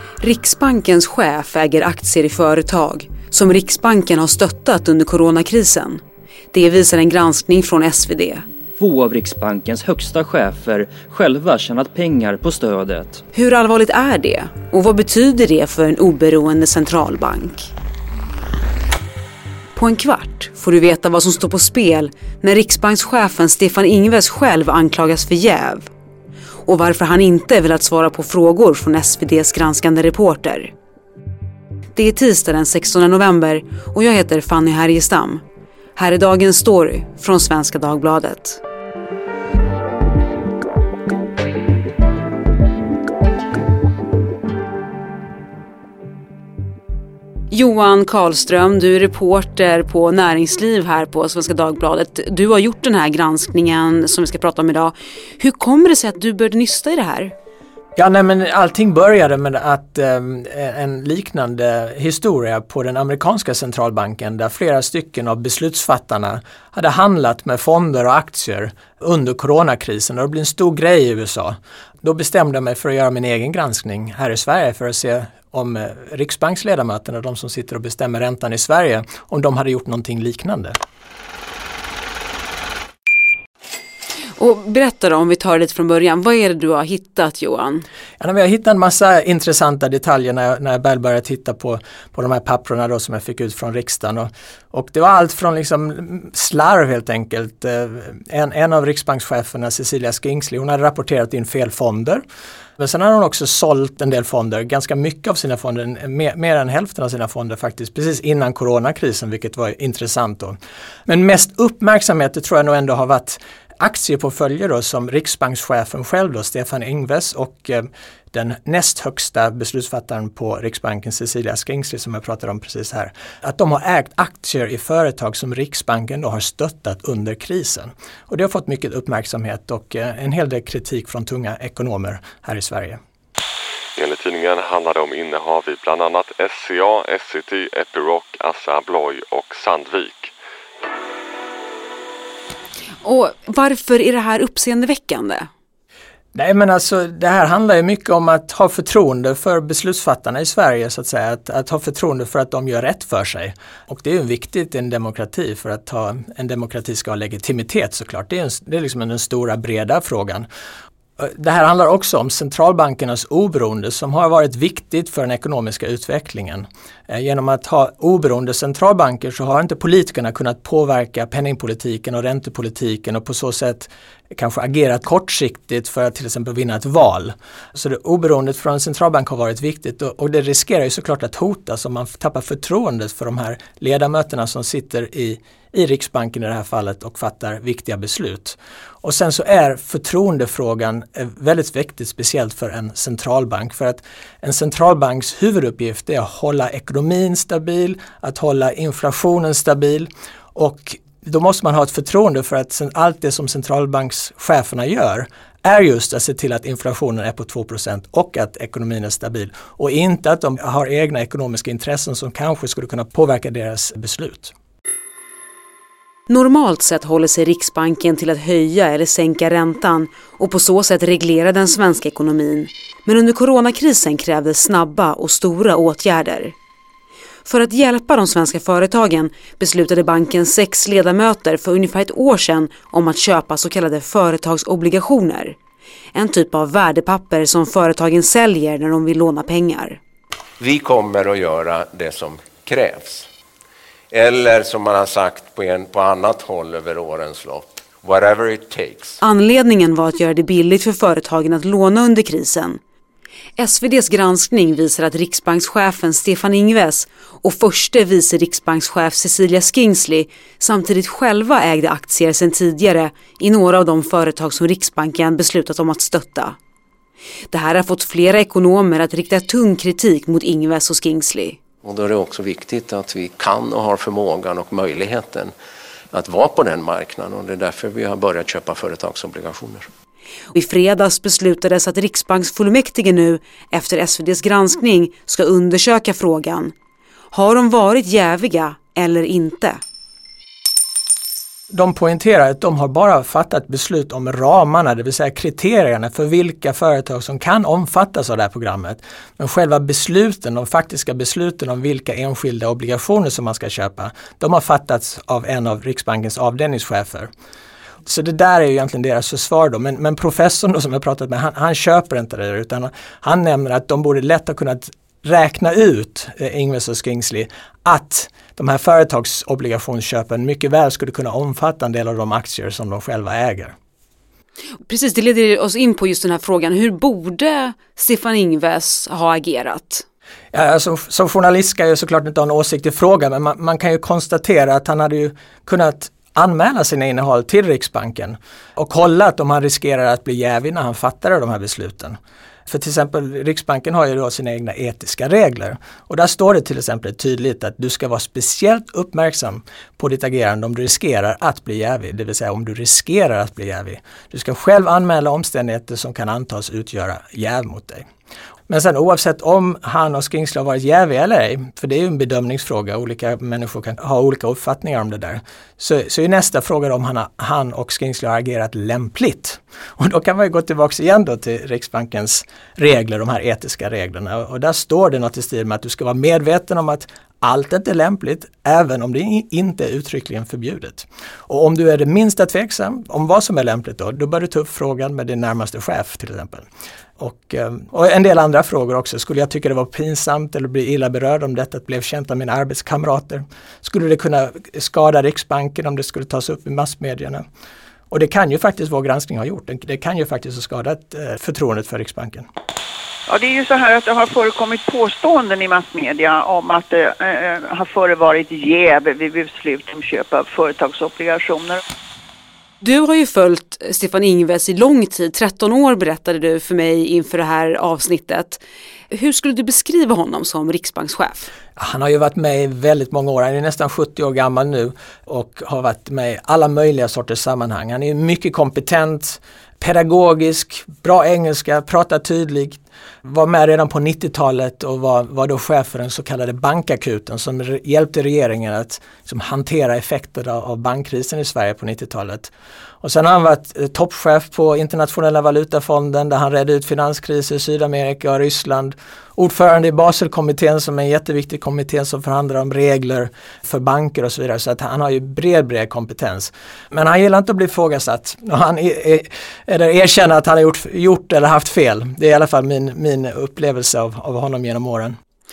Riksbankens chef äger aktier i företag som Riksbanken har stöttat under coronakrisen. Det visar en granskning från SvD. Två av Riksbankens högsta chefer själva tjänat pengar på stödet. Hur allvarligt är det? Och vad betyder det för en oberoende centralbank? På en kvart får du veta vad som står på spel när riksbankschefen Stefan Ingves själv anklagas för jäv. Och varför han inte velat svara på frågor från SVDs granskande reporter. Det är tisdag den 16 november och jag heter Fanny Härgestam. Här är dagens story från Svenska Dagbladet. Johan Karlström, du är reporter på näringsliv här på Svenska Dagbladet. Du har gjort den här granskningen som vi ska prata om idag. Hur kommer det sig att du började nysta i det här? Ja, nej, men allting började med att eh, en liknande historia på den amerikanska centralbanken där flera stycken av beslutsfattarna hade handlat med fonder och aktier under coronakrisen och det blev en stor grej i USA. Då bestämde jag mig för att göra min egen granskning här i Sverige för att se om eh, riksbanksledamöterna, de som sitter och bestämmer räntan i Sverige, om de hade gjort någonting liknande. Och berätta då, om vi tar det lite från början, vad är det du har hittat Johan? Ja, vi har hittat en massa intressanta detaljer när jag, när jag väl började titta på, på de här papperna då som jag fick ut från riksdagen. Och, och det var allt från liksom slarv helt enkelt. Eh, en, en av riksbankscheferna, Cecilia Skingsley, hon hade rapporterat in fel fonder. Men sen har hon också sålt en del fonder, ganska mycket av sina fonder, mer, mer än hälften av sina fonder faktiskt, precis innan coronakrisen, vilket var intressant då. Men mest uppmärksamhet det tror jag nog ändå har varit aktieportföljer då som riksbankschefen själv då, Stefan Ingves och eh, den näst högsta beslutsfattaren på Riksbanken, Cecilia Skingsley som jag pratade om precis här, att de har ägt aktier i företag som Riksbanken då har stöttat under krisen. Och det har fått mycket uppmärksamhet och eh, en hel del kritik från tunga ekonomer här i Sverige. Enligt tidningen handlar det om innehav i bland annat SCA, Essity, Epiroc, Assa Abloy och Sandvik. Och varför är det här uppseendeväckande? Nej men alltså det här handlar ju mycket om att ha förtroende för beslutsfattarna i Sverige så att säga. Att, att ha förtroende för att de gör rätt för sig. Och det är ju viktigt i en demokrati för att ha, en demokrati ska ha legitimitet såklart. Det är, en, det är liksom den stora breda frågan. Det här handlar också om centralbankernas oberoende som har varit viktigt för den ekonomiska utvecklingen. Eh, genom att ha oberoende centralbanker så har inte politikerna kunnat påverka penningpolitiken och räntepolitiken och på så sätt kanske agerat kortsiktigt för att till exempel vinna ett val. Så det oberoendet från en centralbank har varit viktigt och, och det riskerar ju såklart att hotas om man tappar förtroendet för de här ledamöterna som sitter i, i Riksbanken i det här fallet och fattar viktiga beslut. Och sen så är förtroendefrågan eh, väldigt viktig, speciellt för en centralbank. För att en centralbanks huvuduppgift är att hålla ekonomin stabil, att hålla inflationen stabil och då måste man ha ett förtroende för att allt det som centralbankscheferna gör är just att se till att inflationen är på 2% och att ekonomin är stabil. Och inte att de har egna ekonomiska intressen som kanske skulle kunna påverka deras beslut. Normalt sett håller sig Riksbanken till att höja eller sänka räntan och på så sätt reglera den svenska ekonomin. Men under coronakrisen krävdes snabba och stora åtgärder. För att hjälpa de svenska företagen beslutade banken sex ledamöter för ungefär ett år sedan om att köpa så kallade företagsobligationer. En typ av värdepapper som företagen säljer när de vill låna pengar. Vi kommer att göra det som krävs. Eller som man har sagt på, en, på annat håll över årens lopp, whatever it takes. Anledningen var att göra det billigt för företagen att låna under krisen. SVDs granskning visar att riksbankschefen Stefan Ingves och förste vice riksbankschef Cecilia Skingsley samtidigt själva ägde aktier sedan tidigare i några av de företag som Riksbanken beslutat om att stötta. Det här har fått flera ekonomer att rikta tung kritik mot Ingves och Skingsley. Och då är det också viktigt att vi kan och har förmågan och möjligheten att vara på den marknaden och det är därför vi har börjat köpa företagsobligationer. I fredags beslutades att Riksbanksfullmäktige nu, efter SVDs granskning, ska undersöka frågan. Har de varit jäviga eller inte? De poängterar att de har bara fattat beslut om ramarna, det vill säga kriterierna för vilka företag som kan omfattas av det här programmet. Men själva besluten, de faktiska besluten om vilka enskilda obligationer som man ska köpa, de har fattats av en av Riksbankens avdelningschefer. Så det där är ju egentligen deras försvar då. Men, men professorn då som jag pratat med, han, han köper inte det där utan han nämner att de borde lätt ha kunnat räkna ut, eh, Ingves och Skingsley, att de här företagsobligationsköpen mycket väl skulle kunna omfatta en del av de aktier som de själva äger. Precis, det leder oss in på just den här frågan. Hur borde Stefan Ingves ha agerat? Ja, alltså, som journalist ska jag såklart inte ha en åsikt i frågan men man, man, kan ju konstatera att han hade ju kunnat anmäla sina innehåll till Riksbanken och kolla att om han riskerar att bli jävig när han fattade de här besluten. För till exempel Riksbanken har ju då sina egna etiska regler och där står det till exempel tydligt att du ska vara speciellt uppmärksam på ditt agerande om du riskerar att bli jävig, det vill säga om du riskerar att bli jävig. Du ska själv anmäla omständigheter som kan antas utgöra jäv mot dig. Men sen oavsett om han och Skingsley har varit jäviga eller ej, för det är ju en bedömningsfråga, olika människor kan ha olika uppfattningar om det där. Så, så är nästa fråga om han, han och Skingsley har agerat lämpligt. Och då kan man ju gå tillbaks igen då till Riksbankens regler, de här etiska reglerna. Och där står det något i stil med att du ska vara medveten om att allt är inte lämpligt, även om det inte är uttryckligen förbjudet. Och om du är det minsta tveksam om vad som är lämpligt då, då bör du ta upp frågan med din närmaste chef till exempel. Och, ehm, och, en del andra frågor också. Skulle jag tycka det var pinsamt eller bli illa berörd om detta blev känt av mina arbetskamrater? Skulle det kunna skada Riksbanken om det skulle tas upp i massmedierna? Och det kan ju faktiskt vår granskning ha gjort. Det kan ju faktiskt ha skadat eh, förtroendet för Riksbanken. Ja, det är ju så här att det har förekommit påståenden i massmedia om att det eh, har förevarit jäv vid beslut om köp av företagsobligationer. Du har ju följt Stefan Ingves i lång tid, 13 år berättade du för mig inför det här avsnittet. Hur skulle du beskriva honom som riksbankschef? Han har ju varit med i väldigt många år, han är nästan 70 år gammal nu och har varit med i alla möjliga sorters sammanhang. Han är mycket kompetent, pedagogisk, bra engelska, pratar tydligt. Var med redan på 90-talet och var, var då chef för den så kallade bankakuten som hjälpte regeringen att liksom, hantera effekterna av bankkrisen i Sverige på 90-talet. Och sen har han varit eh, toppchef på Internationella valutafonden där han redde ut finanskriser i Sydamerika och Ryssland. Ordförande i Baselkommittén som är en jätteviktig kommitté som förhandlar om regler för banker och så vidare. Så att han har ju bred, bred kompetens. Men han gillar inte att bli ifrågasatt. Han är, eller erkänner att han har gjort, gjort eller haft fel. Det är i alla fall min min, min upplevelse av, av honom genom åren.